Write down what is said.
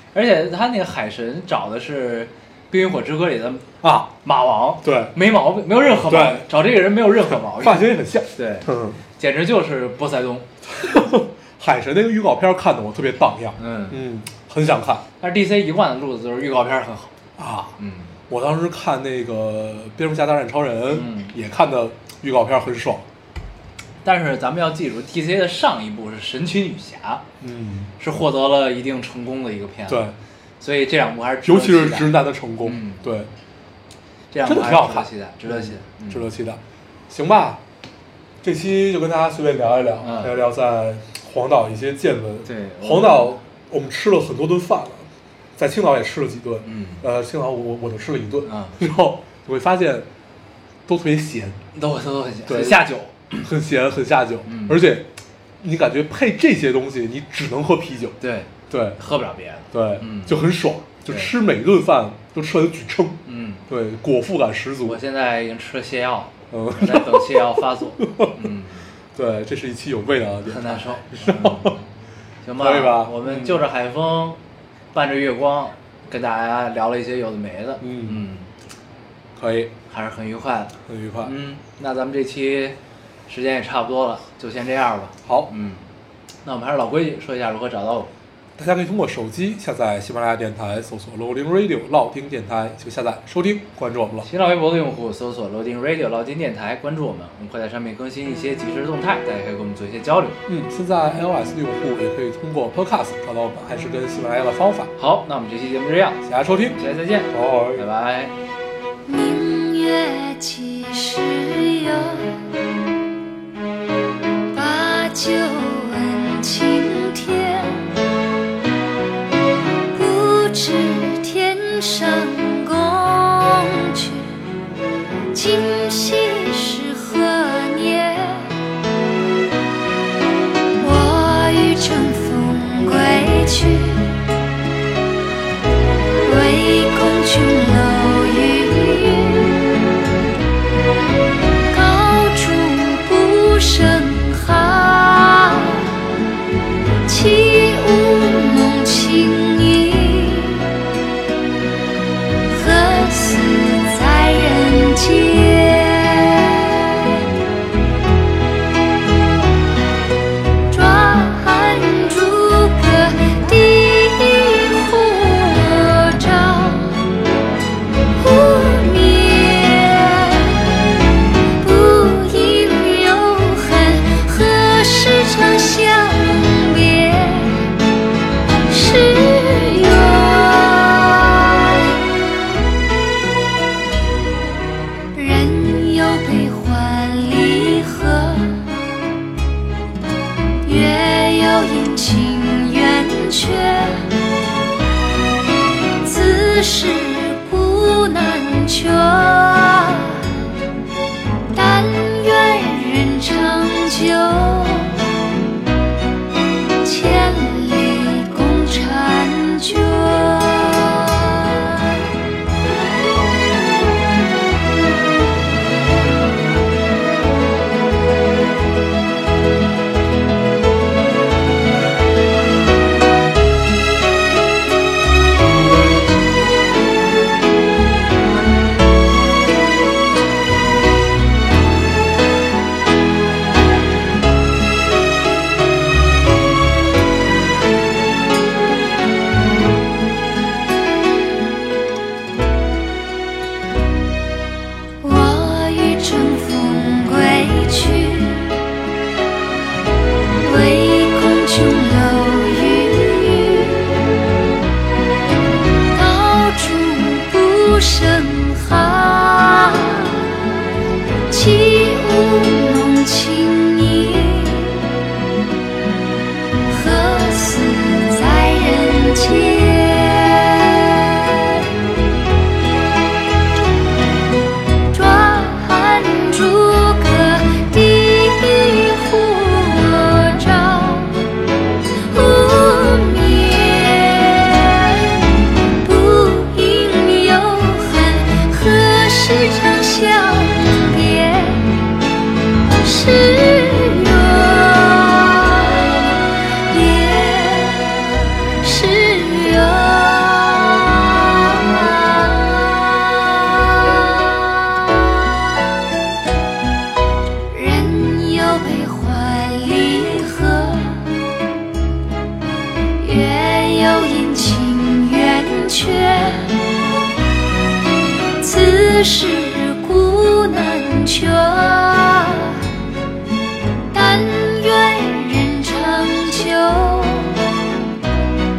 而且他那个海神找的是《冰与火之歌》里的啊，马王，对，没毛病，没有任何毛对病。找这个人没有任何毛发病，型也很像，对，嗯，简直就是波塞冬。海神那个预告片看的我特别荡漾，嗯，嗯，很想看但是 DC 一贯的路子就是预告片很好。啊。嗯，我当时看那个《蝙蝠侠大战超人》嗯也看的预告片很爽，但是咱们要记住，DC 的上一部是《神奇女侠嗯，》，是获得了一定成功的一个片子。对，，所以这两部还是值尤得其是期待直男的成功嗯，对，这两真部的还挺是值好得看，期待，值得期待，嗯值得期待，行吧。这期就跟大家随便聊一聊，嗯聊聊在黄岛一些见闻。对黄岛我们吃了很多顿饭了，在青岛也吃了几顿，嗯呃，青岛我我就吃了一顿，啊 然后你会发现都特别咸，都会都很下对很下酒，很咸，很下酒，嗯而且你感觉配这些东西，你只能喝啤酒，对，对喝不了别的，对，嗯就很爽，就对吃每一顿饭都吃完举撑，嗯，对，果腹感十足我，现在已经吃了泻药，嗯，我在等泻药发作，嗯，对，这是一期有味道的电很台难， 受，嗯行吧，可以吧嗯我们就着海风，伴着月光，跟大家聊了一些有的没的，嗯嗯，可以，还是很愉快的，很愉快，嗯，那咱们这期时间也差不多了，就先这样吧，好，嗯，那我们还是老规矩，说一下如何找到我们。大家可以通过手机下载喜马拉雅电台，搜索 Loading Radio 老丁电台就下载收听，关注我们了。新浪微博的用户搜索 Loading Radio 老金电台，关注我们，我们会在上面更新一些即时动态，大家可以跟我们做一些交流。嗯，现在 iOS 的用户也可以通过 Podcast 找到我们，还是跟喜马拉雅的方法。好，那我们这期节目这样，大家收听，下期再见，拜拜拜。明月几时有？把酒问青天。不知天上宫阙，今夕是何年？我欲乘风归去。唯恐琼楼玉宇，高处不胜寒。起舞弄清影，何似在人间？抓住个地火照不灭，不应有恨，何时长相别？是缘。人有悲欢离合。月有阴晴圆缺，此事古难求。但愿人长久，千里共婵娟。我欲乘风归去，唯恐琼楼玉宇，高处不胜寒。起舞弄清影，何似在人间？抓住个地火照不灭，不应有恨，何时长相别？是缘，也是缘。人有悲欢离合，月有阴晴圆缺。此事古难求。